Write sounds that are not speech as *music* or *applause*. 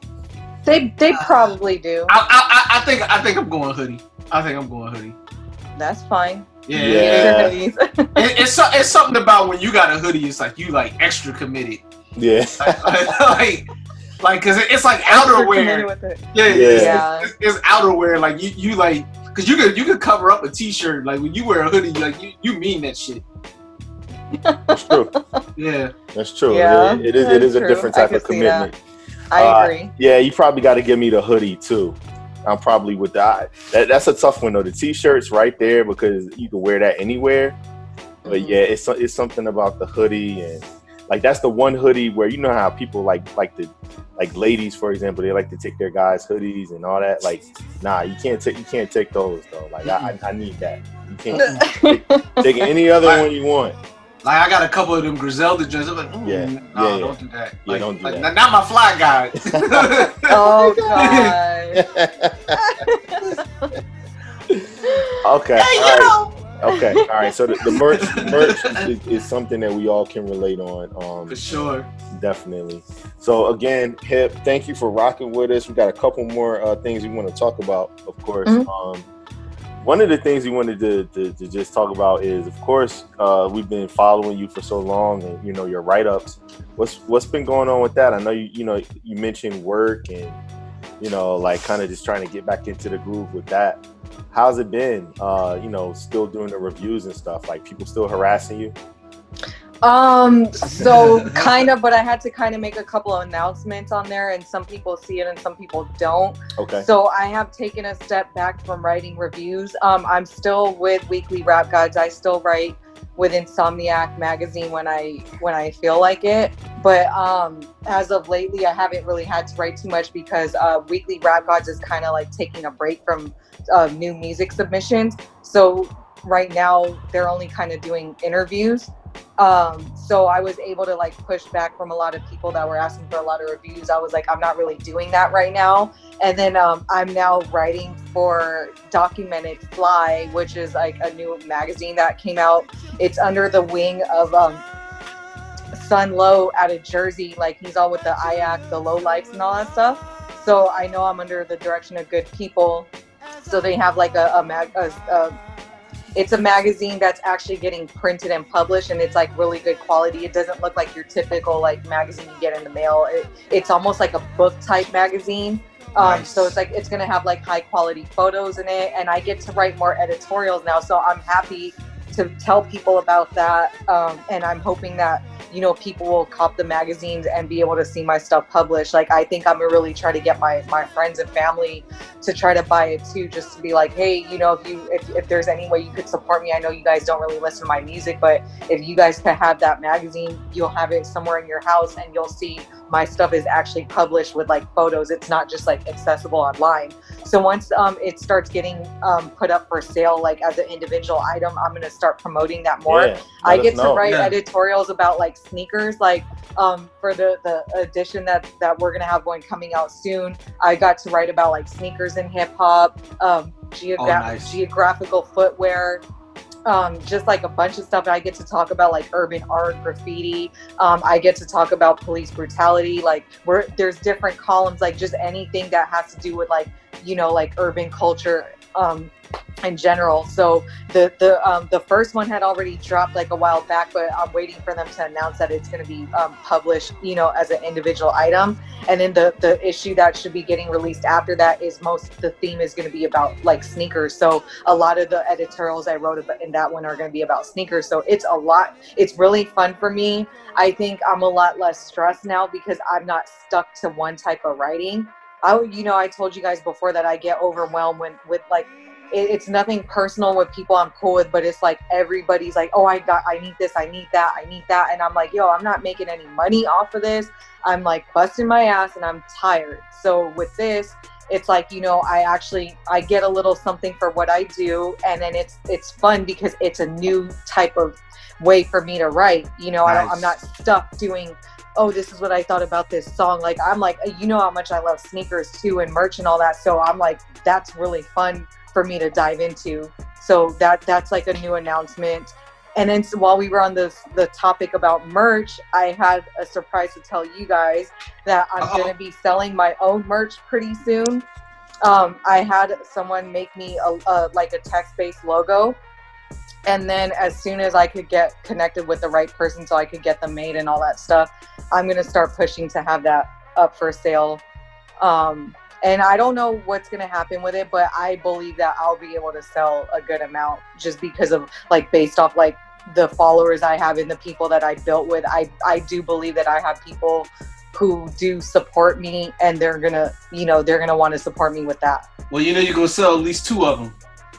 They they probably do. I, I- I think I think I'm going hoodie. I think I'm going hoodie. That's fine. Yeah, Yeah. yeah. It, it's it's something about when you got a hoodie. It's like you like extra committed. yeah, like like like because it's like outerwear. with it. Yeah, yeah. Yeah. It's, Yeah. it's, it's outerwear. Like you, you like because you could you could cover up a t-shirt. Like when you wear a hoodie, like you, you mean that shit. that's true. Yeah. That's true. Yeah, it, it is. It that's a different type of commitment. I Uh, agree. Yeah, you probably got to give me the hoodie too. I'm probably with that. that. That's a tough one though. The t-shirts right there because you can wear that anywhere. But Mm-hmm. yeah, it's it's something about the hoodie and like that's the one hoodie where you know how people like like the like ladies for example they like to take their guys hoodies and all that. Like nah, you can't take you can't take those though. Like I, I I need that. You can't *laughs* take, take any other one you want. Like I got a couple of them Griselda joints. I'm like, mm, Yeah, no, yeah, yeah. don't do that. Yeah, like, don't do like, that. Not my fly guy. *laughs* *laughs* oh *laughs* god. Okay. Hey, all you right. know. Okay, all right. So the, the merch, merch is, is something that we all can relate on. Um, For sure. definitely. So again, Hip, thank you for rocking with us. We got a couple more uh, things we want to talk about, of course. Mhm. Um, one of the things we wanted to, to, to just talk about is, of course, uh, we've been following you for so long, and you know your write-ups. What's what's been going on with that? I know you you know you mentioned work and you know like kind of just trying to get back into the groove with that. How's it been? Uh, you know, still doing the reviews and stuff. Like people still harassing you? Um, so *laughs* kind of, but I had to kind of make a couple of announcements on there, and some people see it and some people don't. Okay. So I have taken a step back from writing reviews. Um, I'm still with Weekly Rap Gods. I still write with Insomniac magazine when I when I feel like it. But um, as of lately, I haven't really had to write too much because uh, Weekly Rap Gods is kind of like taking a break from uh, new music submissions. So right now, they're only kind of doing interviews. Um, so I was able to like push back from a lot of people that were asking for a lot of reviews. I was like, I'm not really doing that right now. And then um, I'm now writing for Documented Fly, which is like a new magazine that came out. It's under the wing of um, Sun Low out of Jersey. Like he's all with the IAC, the low lights, and all that stuff. So I know I'm under the direction of good people. So they have like a, a, mag- a, a it's a magazine that's actually getting printed and published and it's like really good quality. It doesn't look like your typical like magazine you get in the mail. It, it's almost like a book type magazine. Um, Nice. so it's like it's gonna have like high quality photos in it and i get to write more editorials now so i'm happy to tell people about that um, and i'm hoping that you know people will cop the magazines and be able to see my stuff published. Like i think i'm gonna really try to get my my friends and family to try to buy it too just to be like hey you know if you if, if there's any way you could support me i know you guys don't really listen to my music but if you guys could have that magazine you'll have it somewhere in your house and you'll see my stuff is actually published with like photos it's not just like accessible online so once um, it starts getting um, put up for sale like as an individual item i'm going to start promoting that more Yeah, I get us to write Yeah. editorials about like sneakers, like um, for the the edition that that we're gonna have going coming out soon. I got to write about like sneakers in hip hop, um, geogra- Oh, nice. geographical footwear. Um, just like a bunch of stuff. I get to talk about like urban art, graffiti. Um, I get to talk about police brutality. Like, where there's different columns, like just anything that has to do with like you know like urban culture um, in general. So the the um, the first one had already dropped like a while back, but I'm waiting for them to announce that it's going to be um, published, you know, as an individual item. And then the the issue that should be getting released after that is most the theme is going to be about like sneakers. So a lot of the editorials I wrote in that one are going to be about sneakers. So it's a lot. It's really fun for me. I think I'm a lot less stressed now because I'm not stuck to one type of writing. I, you know, I told you guys before that I get overwhelmed when with like it, it's nothing personal with people I'm cool with, but it's like everybody's like, oh, I got, I need this, I need that, I need that, and I'm like, yo, I'm not making any money off of this. I'm like busting my ass, and I'm tired. So with this, it's like you know, I actually I get a little something for what I do, and then it's it's fun because it's a new type of way for me to write. You know, I don't, I'm not stuck doing oh, this is what I thought about this song. Like, I'm like, you know how much I love sneakers too and merch and all that. So I'm like, that's really fun for me to dive into. So that that's like a new announcement. And then so while we were on this the topic about merch, I had a surprise to tell you guys that I'm Uh-oh. going to be selling my own merch pretty soon. Um, I had someone make me a, a like a text-based logo and then as soon as I could get connected with the right person so I could get them made and all that stuff, I'm gonna start pushing to have that up for sale. Um, and I don't know what's gonna happen with it, but I believe that I'll be able to sell a good amount just because of like based off like the followers I have and the people that I built with. I I do believe that I have people who do support me and they're gonna you know they're gonna want to support me with that. Well, you know you're gonna sell at least two of them.